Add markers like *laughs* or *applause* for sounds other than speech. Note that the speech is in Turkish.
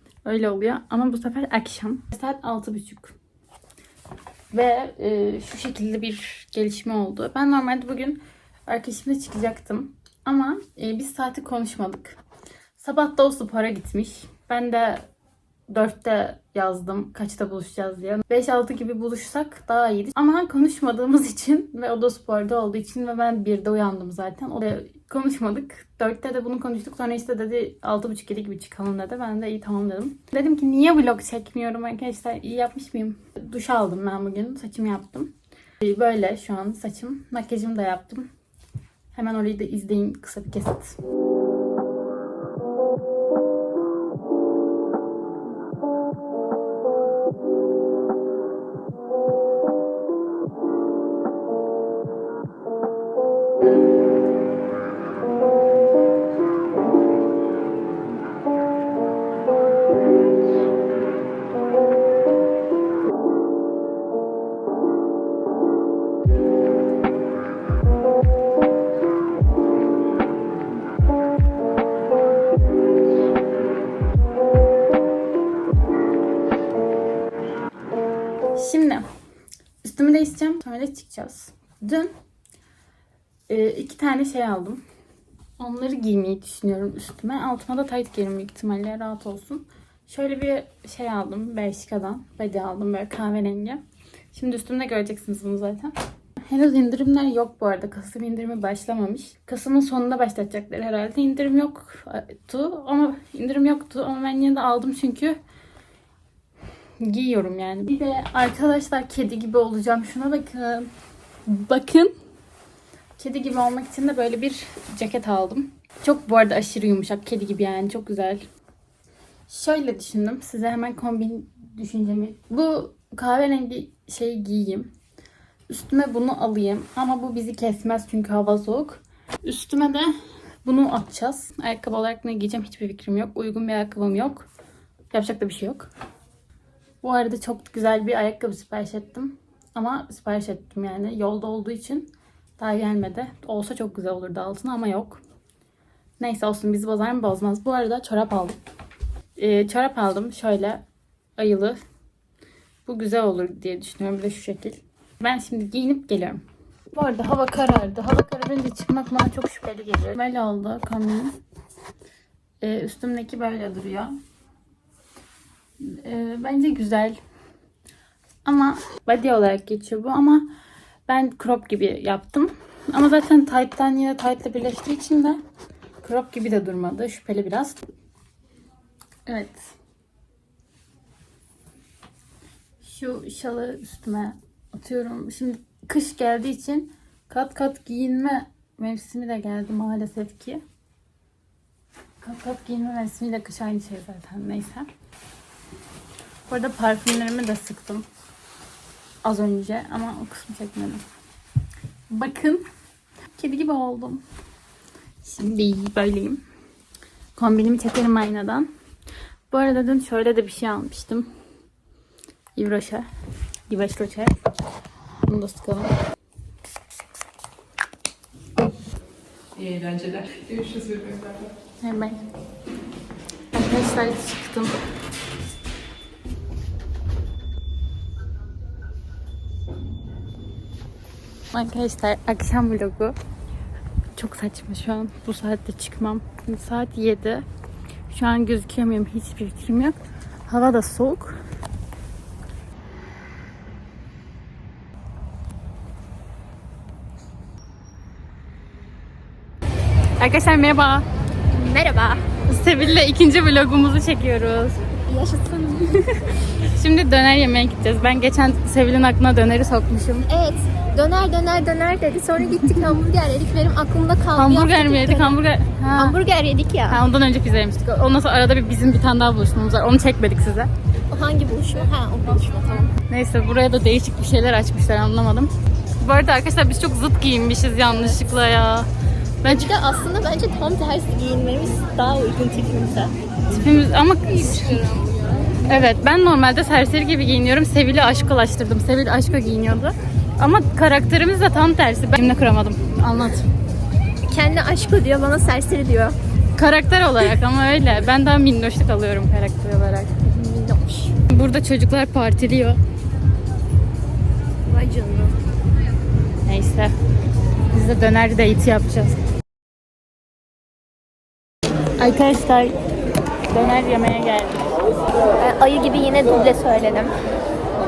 öyle oluyor ama bu sefer akşam. Saat 6.30. Ve e, şu şekilde bir gelişme oldu. Ben normalde bugün arkadaşımla çıkacaktım ama e, biz saati konuşmadık. Sabah da o spora gitmiş. Ben de 4'te yazdım kaçta buluşacağız diye. 5-6 gibi buluşsak daha iyiydi. Ama konuşmadığımız için ve o da sporda olduğu için ve ben 1'de uyandım zaten. O da konuşmadık. 4'te de bunu konuştuk. Sonra işte dedi 6.30-7 gibi çıkalım dedi. Ben de iyi tamam dedim. Dedim ki niye vlog çekmiyorum arkadaşlar? İyi yapmış mıyım? Duş aldım ben bugün. Saçımı yaptım. Böyle şu an saçım. Makyajımı da yaptım. Hemen orayı da izleyin kısa bir kesit. Çıkacağız. Dün e, iki tane şey aldım. Onları giymeyi düşünüyorum üstüme. Altıma da tight giyerim büyük ihtimalle rahat olsun. Şöyle bir şey aldım Bershka'dan. Body aldım böyle kahverengi. Şimdi üstümde göreceksiniz bunu zaten. Henüz indirimler yok bu arada. Kasım indirimi başlamamış. Kasım'ın sonunda başlatacaklar herhalde. İndirim yoktu ama indirim yoktu ama ben yine de aldım çünkü giyiyorum yani. Bir de arkadaşlar kedi gibi olacağım. Şuna bakın. Bakın. Kedi gibi olmak için de böyle bir ceket aldım. Çok bu arada aşırı yumuşak. Kedi gibi yani. Çok güzel. Şöyle düşündüm. Size hemen kombin düşüncemi. Bu kahverengi şeyi giyeyim. Üstüme bunu alayım. Ama bu bizi kesmez çünkü hava soğuk. Üstüme de bunu atacağız. Ayakkabı olarak ne giyeceğim hiçbir fikrim yok. Uygun bir ayakkabım yok. Yapacak da bir şey yok. Bu arada çok güzel bir ayakkabı sipariş ettim. Ama sipariş ettim yani. Yolda olduğu için daha gelmedi. Olsa çok güzel olurdu altına ama yok. Neyse olsun bizi bozar mı bozmaz. Bu arada çorap aldım. Ee, çorap aldım şöyle ayılı. Bu güzel olur diye düşünüyorum. Bir de şu şekil. Ben şimdi giyinip geliyorum. Bu arada hava karardı. Hava kararınca çıkmak bana çok şüpheli geliyor. Böyle oldu kombinim. Ee, üstümdeki böyle duruyor. Ee, bence güzel. Ama body olarak geçiyor bu ama ben crop gibi yaptım. Ama zaten tight'tan yine tight'la birleştiği için de crop gibi de durmadı. Şüpheli biraz. Evet. Şu şalı üstüme atıyorum. Şimdi kış geldiği için kat kat giyinme mevsimi de geldi maalesef ki. Kat kat giyinme mevsimiyle kış aynı şey zaten. Neyse. Bu arada parfümlerimi de sıktım. Az önce ama o kısmı çekmedim. Bakın. Kedi gibi oldum. Şimdi böyleyim. Kombinimi çekerim aynadan. Bu arada dün şöyle de bir şey almıştım. Yves Rocher. Yves Rocher. Bunu da sıkalım. İyi eğlenceler. Görüşürüz birbirlerle. Hemen. Arkadaşlar çıktım. Arkadaşlar akşam vlogu. Çok saçma şu an bu saatte çıkmam. Şimdi saat 7. Şu an gözüküyor muyum hiçbir fikrim yok. Hava da soğuk. Arkadaşlar merhaba. Merhaba. Sevil'le ikinci vlogumuzu çekiyoruz. Yaşasın. *laughs* Şimdi döner yemeye gideceğiz. Ben geçen Sevil'in aklına döneri sokmuşum. Evet. Döner döner döner dedi. Sonra gittik hamburger yedik. Benim aklımda kaldı. Hamburger mi yedik? Hamburger... Ha. Hamburger yedik ya. Ha, ondan önce pizza yemiştik. Ondan sonra arada bir bizim bir tane daha buluşmamız var. Onu çekmedik size. O hangi buluşma? Ha o buluşma tamam. Neyse buraya da değişik bir şeyler açmışlar anlamadım. Bu arada arkadaşlar biz çok zıt giyinmişiz yanlışlıkla ya. Ben de aslında bence tam tersi giyinmemiz daha uygun tipimize. tipimiz ama Evet ben normalde serseri gibi giyiniyorum. Sevil'i aşkolaştırdım. Sevil aşko giyiniyordu. Ama karakterimiz de tam tersi. Ben cümle kuramadım. Anlat. Kendi aşkı diyor bana serseri diyor. Karakter olarak ama öyle. Ben daha minnoşluk alıyorum karakter olarak. Minnoş. Burada çocuklar partiliyor. Vay canına. Neyse. Biz de döner date yapacağız. Arkadaşlar döner yemeye geldik. Ben ayı gibi yine duble söyledim.